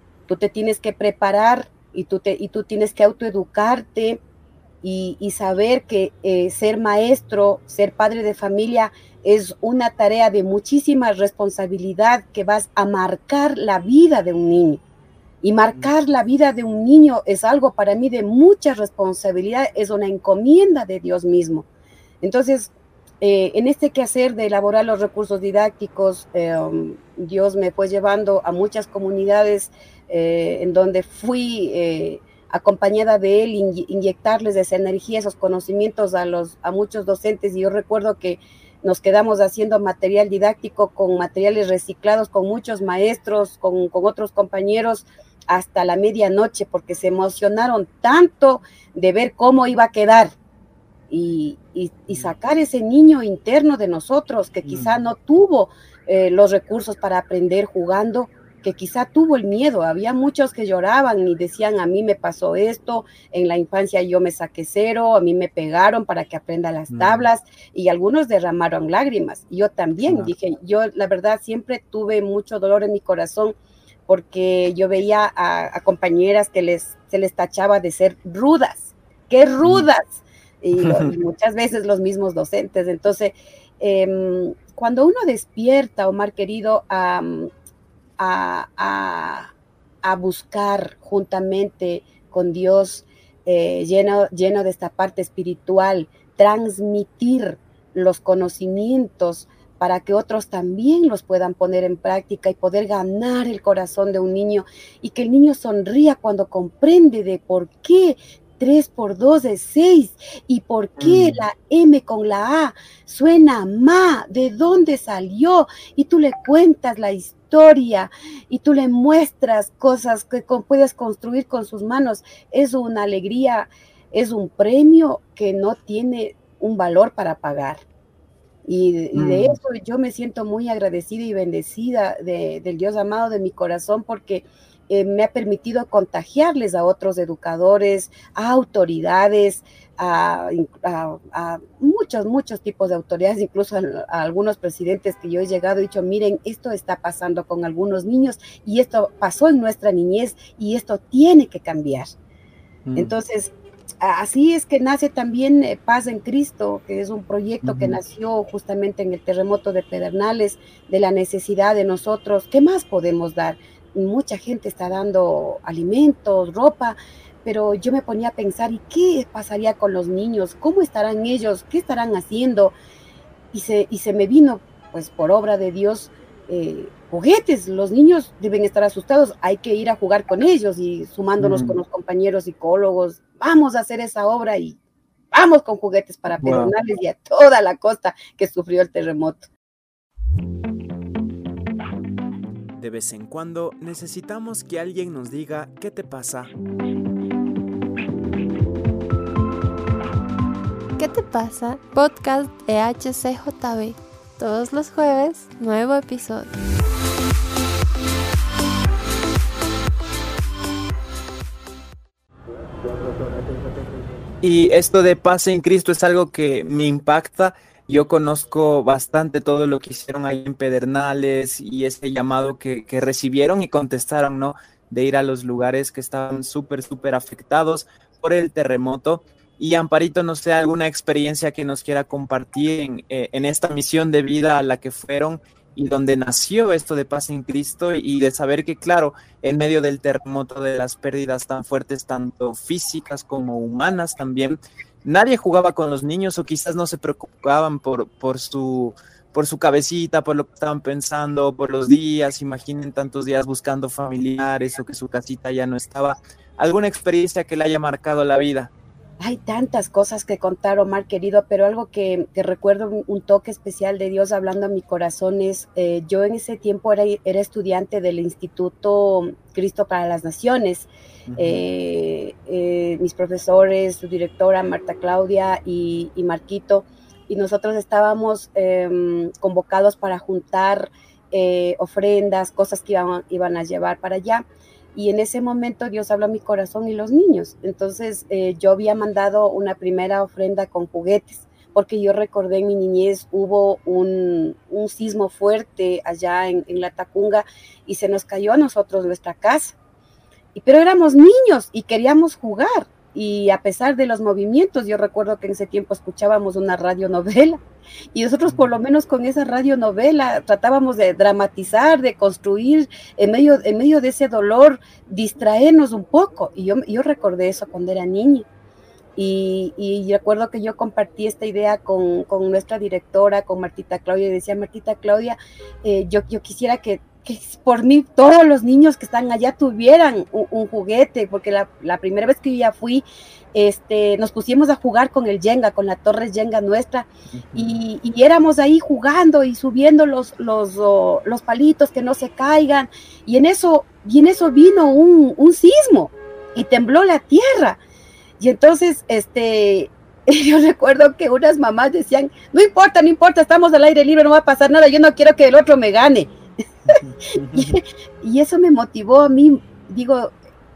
tú te tienes que preparar y tú, te, y tú tienes que autoeducarte y, y saber que eh, ser maestro, ser padre de familia es una tarea de muchísima responsabilidad que vas a marcar la vida de un niño. Y marcar la vida de un niño es algo para mí de mucha responsabilidad, es una encomienda de Dios mismo. Entonces, eh, en este quehacer de elaborar los recursos didácticos, eh, um, Dios me fue llevando a muchas comunidades eh, en donde fui eh, acompañada de él, inyectarles esa energía, esos conocimientos a, los, a muchos docentes. Y yo recuerdo que nos quedamos haciendo material didáctico con materiales reciclados, con muchos maestros, con, otros compañeros hasta la medianoche, porque se emocionaron tanto de ver cómo iba a quedar. Y, sacar ese niño interno de nosotros que quizá no tuvo eh, los recursos para aprender jugando, que quizá tuvo el miedo. Había muchos que lloraban y decían, a mí me pasó esto, en la infancia yo me saqué cero, a mí me pegaron para que aprenda las mm. tablas y algunos derramaron lágrimas. Yo también dije, yo la verdad siempre tuve mucho dolor en mi corazón porque yo veía a, compañeras que les, se les tachaba de ser rudas, qué mm. rudas. Y, muchas veces los mismos docentes. Entonces, em, cuando uno despierta, Omar querido, a a, buscar juntamente con Dios eh, lleno, lleno de esta parte espiritual, transmitir los conocimientos para que otros también los puedan poner en práctica y poder ganar el corazón de un niño y que el niño sonría cuando comprende de por qué 3 por 2 es 6 y por qué mm. la M con la A suena ma, de dónde salió y tú le cuentas la historia y tú le muestras cosas que puedes construir con sus manos. Es una alegría, es un premio que no tiene un valor para pagar. Y, de mm. eso yo me siento muy agradecida y bendecida del Dios amado de mi corazón porque eh, me ha permitido contagiarles a otros educadores, a autoridades, a, muchos, muchos tipos de autoridades, incluso a, algunos presidentes que yo he llegado y dicho, miren, esto está pasando con algunos niños y esto pasó en nuestra niñez y esto tiene que cambiar. Mm. Entonces, así es que nace también eh, Paz en Cristo, que es un proyecto que nació justamente en el terremoto de Pedernales, de la necesidad de nosotros, ¿qué más podemos dar? Mucha gente está dando alimentos, ropa, pero yo me ponía a pensar, ¿y qué pasaría con los niños? ¿Cómo estarán ellos? ¿Qué estarán haciendo? Y se, y se me vino, pues por obra de Dios, eh, juguetes. Los niños deben estar asustados, hay que ir a jugar con ellos y sumándonos con los compañeros psicólogos, vamos a hacer esa obra y vamos con juguetes para pedonales y a toda la costa que sufrió el terremoto. De vez en cuando necesitamos que alguien nos diga qué te pasa. ¿Qué te pasa? Podcast de. Todos los jueves, nuevo episodio. Y esto de paz en Cristo es algo que me impacta. Yo conozco bastante todo lo que hicieron ahí en Pedernales y ese llamado que, que recibieron y contestaron, ¿no? De ir a los lugares que estaban súper, súper afectados por el terremoto. Y Amparito, no sé, alguna experiencia que nos quiera compartir en, eh, en esta misión de vida a la que fueron y donde nació esto de paz en Cristo y de saber que, claro, en medio del terremoto de las pérdidas tan fuertes, tanto físicas como humanas también, nadie jugaba con los niños o quizás no se preocupaban por, por su por su cabecita, por lo que estaban pensando, por los días, imaginen tantos días buscando familiares o que su casita ya no estaba. ¿Alguna experiencia que le haya marcado la vida? Hay tantas cosas que contar, Omar querido, pero algo que, recuerdo un, toque especial de Dios hablando a mi corazón es, eh, yo en ese tiempo era, era, estudiante del Instituto Cristo para las Naciones. Eh, eh, mis profesores, su directora Marta Claudia y, Marquito, y nosotros estábamos em, convocados para juntar ofrendas, cosas que iban, iban a llevar para allá y en ese momento Dios habló a mi corazón y los niños. Entonces eh, yo había mandado una primera ofrenda con juguetes, porque yo recordé en mi niñez hubo un, un sismo fuerte allá en, en, la Tacunga y se nos cayó a nosotros nuestra casa. Y, pero éramos niños y queríamos jugar y a pesar de los movimientos, yo recuerdo que en ese tiempo escuchábamos una radionovela y nosotros por lo menos con esa radionovela tratábamos de dramatizar, de construir en medio, en medio de ese dolor, distraernos un poco. Y yo, yo recordé eso cuando era niña. Y, y recuerdo que yo compartí esta idea con, con, nuestra directora, con Martita Claudia, y decía, Martita Claudia, eh, yo, yo quisiera que que por mí todos los niños que están allá tuvieran un, juguete, porque la, la, primera vez que yo ya fui, este, nos pusimos a jugar con el Jenga, con la torre Jenga nuestra, y, y, éramos ahí jugando y subiendo los, los, los palitos que no se caigan, y en eso, y en eso vino un, un sismo y tembló la tierra. Y entonces, este, yo recuerdo que unas mamás decían, no importa, no importa, estamos al aire libre, no va a pasar nada, yo no quiero que el otro me gane y, eso me motivó a mí, digo,